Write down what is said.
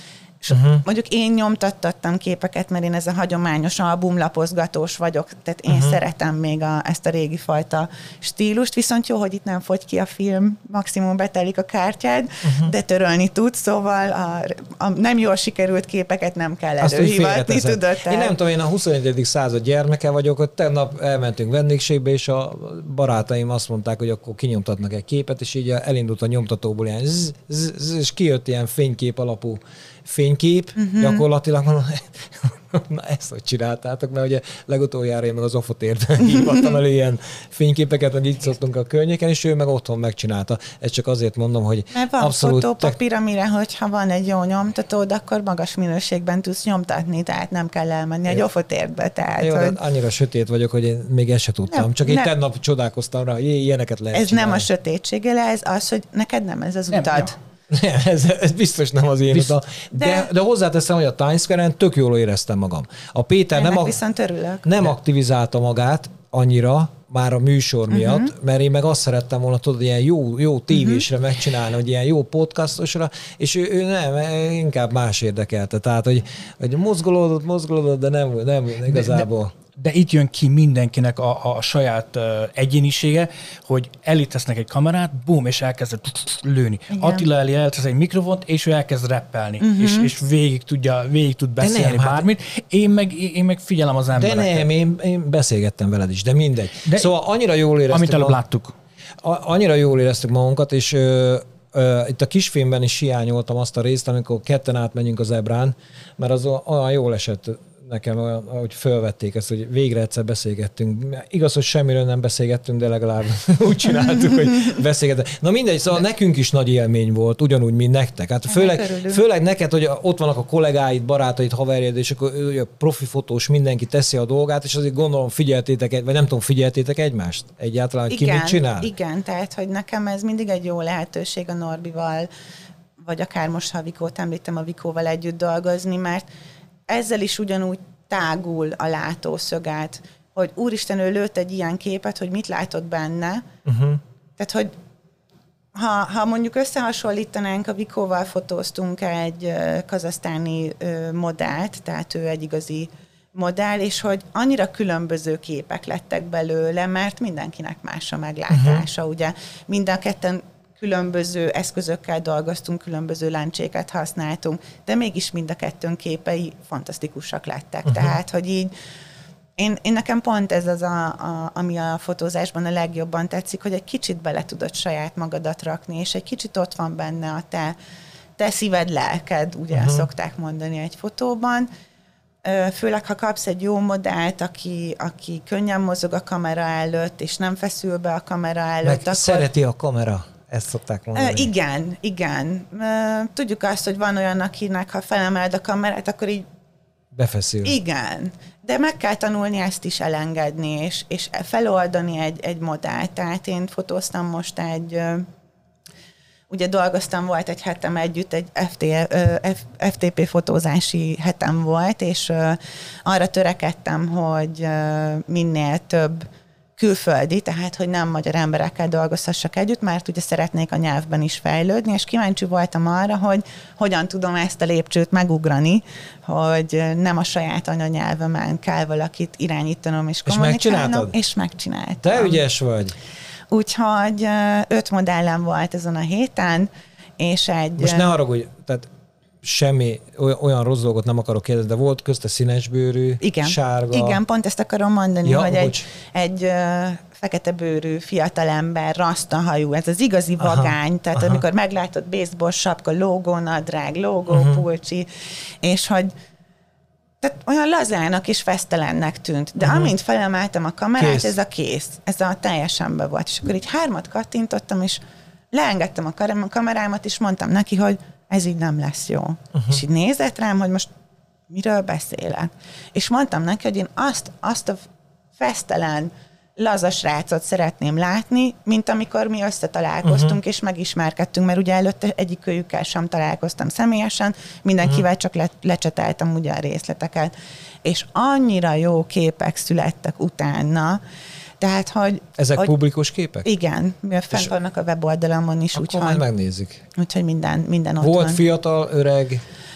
és uh-huh. mondjuk én nyomtattattam képeket, mert én ez a hagyományos albumlapozgatós vagyok, tehát én uh-huh. szeretem még a, ezt a régi fajta stílust, viszont jó, hogy itt nem fogy ki a film, maximum betelik a kártyád, uh-huh. de törölni tudsz, szóval a, a nem jól sikerült képeket nem kell előhivatni, tudod? Én nem tehát- tudom, én a 21. század gyermeke vagyok, hogy tegnap elmentünk vendégségbe, és a barátaim azt mondták, hogy akkor kinyomtatnak egy képet, és így elindult a nyomtatóból ilyen zzz, zzz, és kijött ilyen fénykép alapú fénykép, uh-huh. gyakorlatilag mondom, na ezt hogy csináltátok, mert ugye legutoljára én meg az Ofotérben hívattam elő ilyen fényképeket, hogy így szoktunk a környéken, és ő meg otthon megcsinálta. Ezt csak azért mondom, hogy Mert van abszolút fotópapír, amire, hogyha van egy jó nyomtatód, akkor magas minőségben tudsz nyomtatni, tehát nem kell elmenni egy ofotérbe. Tehát, Jó, hogy annyira sötét vagyok, hogy én még ezt se tudtam. Nem, Csak én nem. tegnap csodálkoztam rá, hogy ilyeneket lehet ez csinálni. nem a sötétsége, ez az, hogy neked nem ez az Nem, utad. ja. Nem, ez, ez biztos nem az én Visz- utam. De, de, De- de hozzáteszem, hogy a Times Square-en tök jól éreztem magam. A Péter Ennek nem, a, viszont örülök. nem aktivizálta magát annyira, már a műsor miatt, uh-huh. mert én meg azt szerettem volna, tudod, ilyen jó, jó tévésre uh-huh. megcsinálni, hogy ilyen jó podcastosra, és ő, ő nem, inkább más érdekelte. Tehát, hogy, hogy mozgolódott, mozgolódott, de nem, nem igazából. de itt jön ki mindenkinek a, a saját uh, egyénisége, hogy elítesznek egy kamerát, bum, és elkezd lőni. Igen. Attila elé eltesz egy mikrofont, és ő elkezd rappelni, uh-huh. és, és végig, tudja, végig tud beszélni nem, hát- bármit. Én meg, én meg figyelem az De embereket. nem, én, én beszélgettem veled is, de mindegy. De- De szóval annyira jól éreztük. Amit előbb láttuk. A- annyira jól éreztük magunkat, és ö, ö, itt a kisfilmben is hiányoltam azt a részt, amikor ketten átmegyünk az ebrán, mert az olyan jól esett nekem, olyan, ahogy fölvették ezt, hogy végre egyszer beszélgettünk. Igaz, hogy semmiről nem beszélgettünk, de legalább úgy csináltuk, hogy beszélgettünk. Na mindegy, szóval de... nekünk is nagy élmény volt, ugyanúgy, mint nektek. Hát főleg, örülünk. főleg neked, hogy ott vannak a kollégáid, barátaid, haverjaid, és akkor ő, a profi fotós mindenki teszi a dolgát, és azért gondolom figyeltétek, vagy nem tudom, figyeltétek egymást egyáltalán, ki mit csinál? Igen, tehát, hogy nekem ez mindig egy jó lehetőség a Norbival, vagy akár most, ha Vikót említem, a Vikóval együtt dolgozni, mert ezzel is ugyanúgy tágul a látószögát, hogy úristen, ő lőtt egy ilyen képet, hogy mit látott benne. Uh-huh. Tehát, hogy ha, ha mondjuk összehasonlítanánk, a Vikóval fotóztunk egy kazasztáni modellt, tehát ő egy igazi modell, és hogy annyira különböző képek lettek belőle, mert mindenkinek más a meglátása, uh-huh. ugye mind a ketten különböző eszközökkel dolgoztunk, különböző lencséket használtunk, de mégis mind a kettőnk képei fantasztikusak lettek. Uh-huh. Tehát, hogy így én, én nekem pont ez az, a, a, ami a fotózásban a legjobban tetszik, hogy egy kicsit bele tudod saját magadat rakni, és egy kicsit ott van benne a te, te szíved, lelked, ugye uh-huh. szokták mondani egy fotóban. Főleg, ha kapsz egy jó modellt, aki, aki könnyen mozog a kamera előtt, és nem feszül be a kamera előtt, Meg akkor... szereti a kamera, ezt szokták mondani. igen, igen. Tudjuk azt, hogy van olyan, akinek ha felemeled a kamerát, akkor így Befeszül. igen, de meg kell tanulni ezt is elengedni, és, és feloldani egy, egy modellt. Tehát én fotóztam most egy, ugye dolgoztam, volt egy hetem együtt, egy FT, F, FTP fotózási hetem volt, és arra törekedtem, hogy minél több külföldi, tehát hogy nem magyar emberekkel dolgozhassak együtt, mert ugye szeretnék a nyelvben is fejlődni, és kíváncsi voltam arra, hogy hogyan tudom ezt a lépcsőt megugrani, hogy nem a saját anyanyelvemen kell valakit irányítanom és kommunikálnom, megcsináltad? és megcsináltam. Te ügyes vagy. Úgyhogy öt modellem volt ezen a héten, és egy... Most ne haragudj, tehát semmi oly- olyan rossz dolgot nem akarok kérdezni, de volt közte színesbőrű, igen, sárga. Igen, pont ezt akarom mondani, Ja, hogy egy, bocs. egy ö, fekete bőrű fiatalember, rasztahajú, ez az igazi Aha, vagány, tehát aha. amikor meglátod baseball sapka, logó, nadrág, logó, uh-huh. pulcsi, és hogy tehát olyan lazának és fesztelennek tűnt. De uh-huh. amint felemeltem a kamerát, Kész. ez a kész. Ez a teljesen be volt. És akkor így hármat kattintottam, és leengedtem a kamerámat, és mondtam neki, hogy ez így nem lesz jó. Uh-huh. És így nézett rám, hogy most miről beszélek. És mondtam neki, hogy én azt, azt a fesztelen, laza srácot szeretném látni, mint amikor mi összetalálkoztunk, uh-huh. és megismerkedtünk, mert ugye előtte egyikőjükkel sem találkoztam személyesen, mindenkivel uh-huh. csak le, lecseteltem ugye a részleteket. És annyira jó képek születtek utána, tehát, hogy... Ezek hogy, publikus képek? Igen, mivel fent És- vannak a weboldalamon is, Akkor majd úgyhogy, megnézzük. úgyhogy minden, minden ott Volt van. fiatal, öreg,